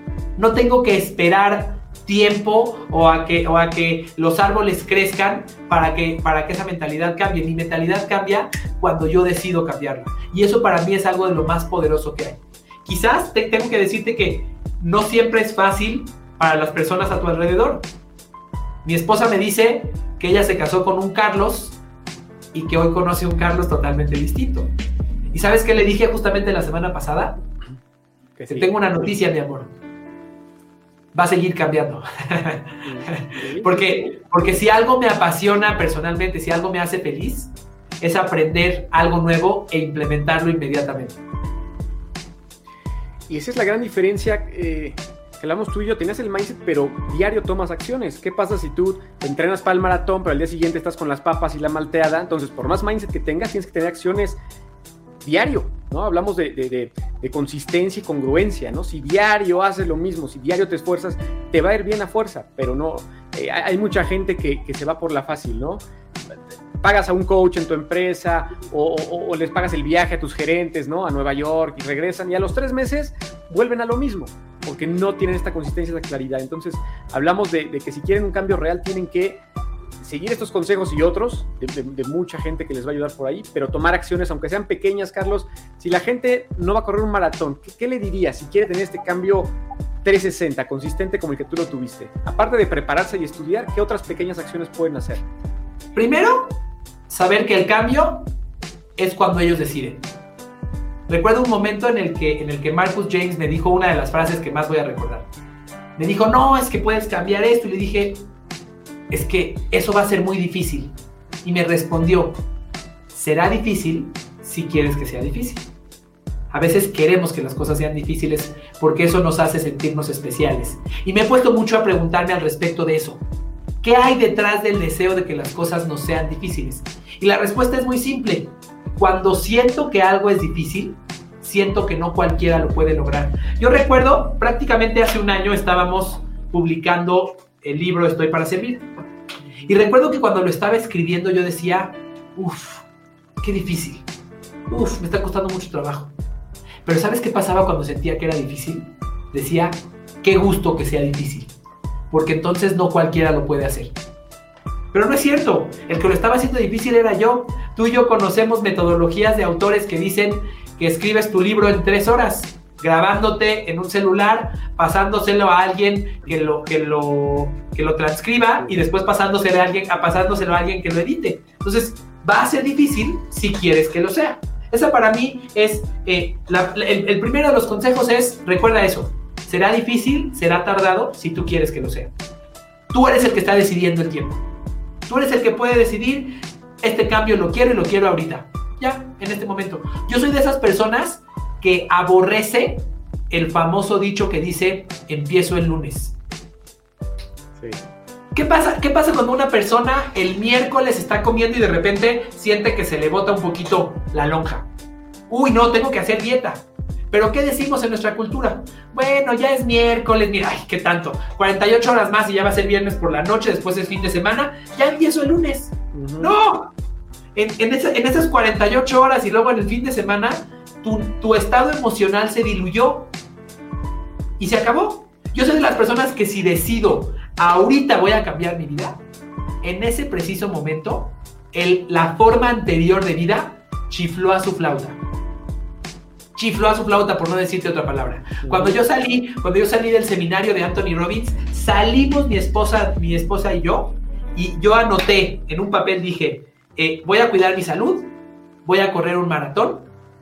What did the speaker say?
No tengo que esperar tiempo o a que, o a que los árboles crezcan para que, para que esa mentalidad cambie. Mi mentalidad cambia cuando yo decido cambiarla. Y eso para mí es algo de lo más poderoso que hay. Quizás tengo que decirte que no siempre es fácil para las personas a tu alrededor. Mi esposa me dice que ella se casó con un Carlos y que hoy conoce un Carlos totalmente distinto. ¿Y sabes qué le dije justamente la semana pasada? Que tengo una noticia, mi amor. Va a seguir cambiando. porque, porque si algo me apasiona personalmente, si algo me hace feliz, es aprender algo nuevo e implementarlo inmediatamente. Y esa es la gran diferencia eh, que hablamos tú y yo, tenías el mindset, pero diario tomas acciones. ¿Qué pasa si tú te entrenas para el maratón, pero al día siguiente estás con las papas y la malteada? Entonces, por más mindset que tengas, tienes que tener acciones diario, ¿no? Hablamos de, consistencia y congruencia, ¿no? Si diario haces lo mismo, si diario te esfuerzas, te va a ir bien a fuerza, pero no, eh, hay mucha gente que, que se va por la fácil, ¿no? pagas a un coach en tu empresa o, les pagas el viaje a tus gerentes, ¿no? A Nueva York y regresan y a los tres meses vuelven a lo mismo porque no tienen esta consistencia, esta claridad. Entonces, hablamos de, que si quieren un cambio real tienen que seguir estos consejos y otros de, mucha gente que les va a ayudar por ahí, pero tomar acciones, aunque sean pequeñas, Carlos. Si la gente no va a correr un maratón, ¿qué, le diría si quiere tener este cambio 360, consistente como el que tú lo tuviste? Aparte de prepararse y estudiar, ¿qué otras pequeñas acciones pueden hacer? Primero, saber que el cambio es cuando ellos deciden. Recuerdo un momento en el, que, en el que Marcus James me dijo una de las frases que más voy a recordar. Me dijo, no, es que puedes cambiar esto. Y le dije, es que eso va a ser muy difícil. Y me respondió, será difícil si quieres que sea difícil. A veces queremos que las cosas sean difíciles porque eso nos hace sentirnos especiales. Y me he puesto mucho a preguntarme al respecto de eso. ¿Qué hay detrás del deseo de que las cosas no sean difíciles? Y la respuesta es muy simple. Cuando siento que algo es difícil, siento que no cualquiera lo puede lograr. Yo recuerdo, prácticamente hace un año estábamos publicando el libro Estoy para servir. Y recuerdo que cuando lo estaba escribiendo yo decía, uff, qué difícil. Uff, me está costando mucho trabajo. Pero ¿sabes qué pasaba cuando sentía que era difícil? Decía, qué gusto que sea difícil porque entonces no cualquiera lo puede hacer. Pero no es cierto, el que lo estaba haciendo difícil era yo. Tú y yo conocemos metodologías de autores que dicen que escribes tu libro en tres horas, grabándote en un celular, pasándoselo a alguien que lo, que lo, que lo transcriba y después pasándoselo a, alguien, a pasándoselo a alguien que lo edite. Entonces, va a ser difícil si quieres que lo sea. Esa para mí es, eh, el primero de los consejos es, recuerda eso, Será difícil, será tardado si tú quieres que lo sea. Tú eres el que está decidiendo el tiempo. Tú eres el que puede decidir, este cambio lo quiero y lo quiero ahorita. Ya, en este momento. Yo soy de esas personas que aborrece el famoso dicho que dice, empiezo el lunes. ¿Qué pasa, ¿Qué pasa cuando una persona el miércoles está comiendo y de repente siente que se le bota un poquito la lonja? Uy, no, tengo que hacer dieta. Pero ¿qué decimos en nuestra cultura? Bueno, ya es miércoles, mira, ay, qué tanto. 48 horas más y ya va a ser viernes por la noche, después es fin de semana, ya empiezo el lunes. No, en, esas 48 horas y luego en el fin de semana, tu, tu estado emocional se diluyó y se acabó. Yo soy de las personas que si decido, ahorita voy a cambiar mi vida, en ese preciso momento, el, la forma anterior de vida chifló a su flauta chifló a su flauta, por no decirte otra palabra. Cuando yo salí, cuando yo salí del seminario de Anthony Robbins, salimos mi esposa, mi esposa y yo, y yo anoté en un papel, dije, eh, voy a cuidar mi salud, voy a correr un maratón